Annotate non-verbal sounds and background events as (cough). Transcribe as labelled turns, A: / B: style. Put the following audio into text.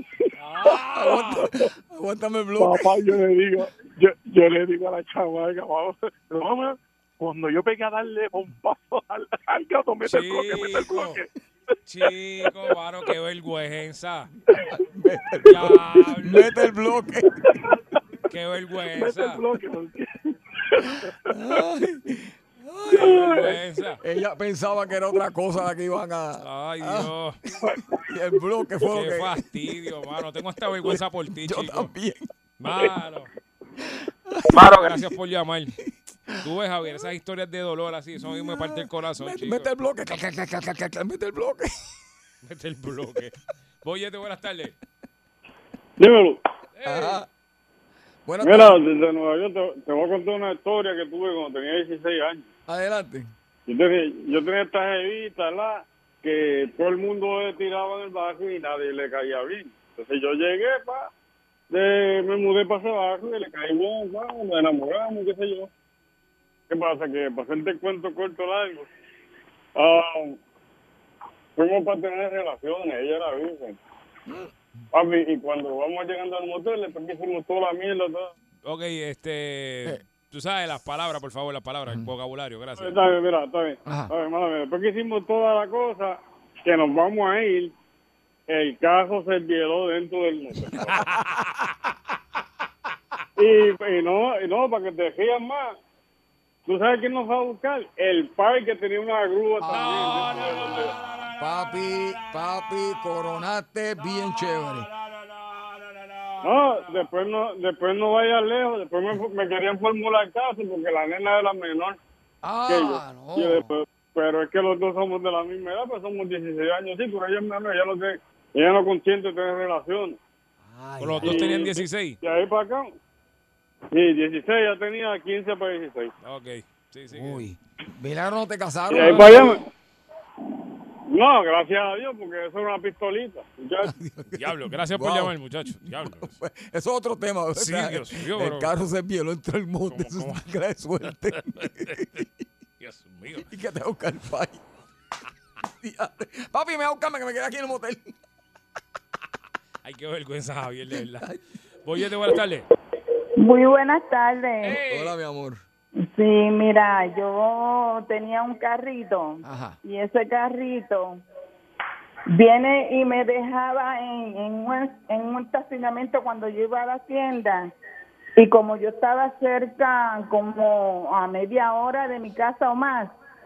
A: Ah.
B: aguántame el blog. (laughs)
C: Papá, yo le digo, yo, yo le digo a la chamaca, mamá, mamá, cuando yo pegué a darle un paso al, al gato, mete el bloque, mete el bloque.
A: Chico, mano, qué vergüenza. Diablo,
B: Mete el bloque.
A: qué
C: Mete el
A: vergüenza.
C: bloque. porque-
A: Qué vergüenza.
B: Ella pensaba que era otra cosa la que iban a.
A: Ay, Dios.
B: y el bloque fue lo
A: Qué
B: que.
A: fastidio, mano. Tengo hasta vergüenza por
B: (laughs)
A: ti,
B: Yo
A: chico.
B: también.
A: Mano.
C: Mano,
A: Gracias por llamar. Tú ves, Javier, esas historias de dolor así, eso a mí me parte el corazón,
B: Mete,
A: chico.
B: mete el bloque. ca, ca, ca, ca, ca, ca, ca, Mete el bloque.
A: (laughs) Mete el bloque. Boyete, buenas tardes.
D: Dímelo,
B: Ajá. Buenas
D: mira,
B: tardes.
D: desde Nueva York te, te voy a contar una historia que tuve cuando tenía 16 años.
B: Adelante.
D: Yo tenía, yo tenía esta jevita, la que todo el mundo le tiraba en el barrio y nadie le caía bien. Entonces yo llegué, pa, de- me mudé para ese barrio y le caí bien, pa, nos enamoramos, qué sé yo. ¿Qué pasa? Que para hacerte el cuento corto largo, ah, fuimos para tener relaciones, ella era virgen. Papi, y cuando vamos llegando al motel, después que hicimos toda la mierda, toda...
A: Ok, este. Tú sabes las palabras, por favor, las palabras, el vocabulario, gracias.
D: Está bien, mira, está bien.
B: Ajá.
D: Está bien, mala mía. Después que hicimos toda la cosa, que nos vamos a ir, el caso se envió dentro del
A: (laughs)
D: motor. y, y no, y no, para que te fías más, ¿tú sabes quién nos va a buscar? El pai que tenía una grúa
A: No,
D: también.
A: no, no, no, no, no, no.
B: Papi, papi, coronaste bien chévere.
D: No, después no, después no vayas lejos, después me, me querían formular caso porque la nena era menor que
B: Ah,
D: yo.
B: no.
D: Y después, pero es que los dos somos de la misma edad, pues somos 16 años, sí, pero ella es menor, ella no, te, ella no consiente tener relaciones.
B: Ay,
A: Los dos tenían 16.
D: De ahí para acá. Sí, 16, ya tenía 15 para 16.
A: Ok, sí, sí.
B: Uy. Milagro Ah, no te
D: Y
B: casaron.
D: de ahí para allá. me- No, gracias a Dios, porque eso era una pistolita. muchacho.
B: (laughs)
A: Diablo, gracias por
B: Wow.
A: llamar, muchacho. Diablo.
B: Pues, (laughs) Eso es otro tema. o
A: Sí,
B: sea,
A: Dios mío,
B: El
A: bro.
B: carro se envió entre el monte. Eso es (laughs)
A: ¿Cómo,
B: una gran suerte.
A: Dios mío.
B: y que te busca el país. (laughs) Papi, me va a buscarme que me quedé aquí en el motel.
A: Ay, qué vergüenza, Javier, de verdad. Boyete, buenas tardes.
E: Muy buenas tardes.
B: Hola, mi amor.
E: Sí, mira, yo tenía un carrito
B: Ajá.
E: y ese carrito viene y me dejaba en, en un, en un estacionamiento cuando yo iba a la tienda y como yo estaba cerca como a media hora de mi casa o más,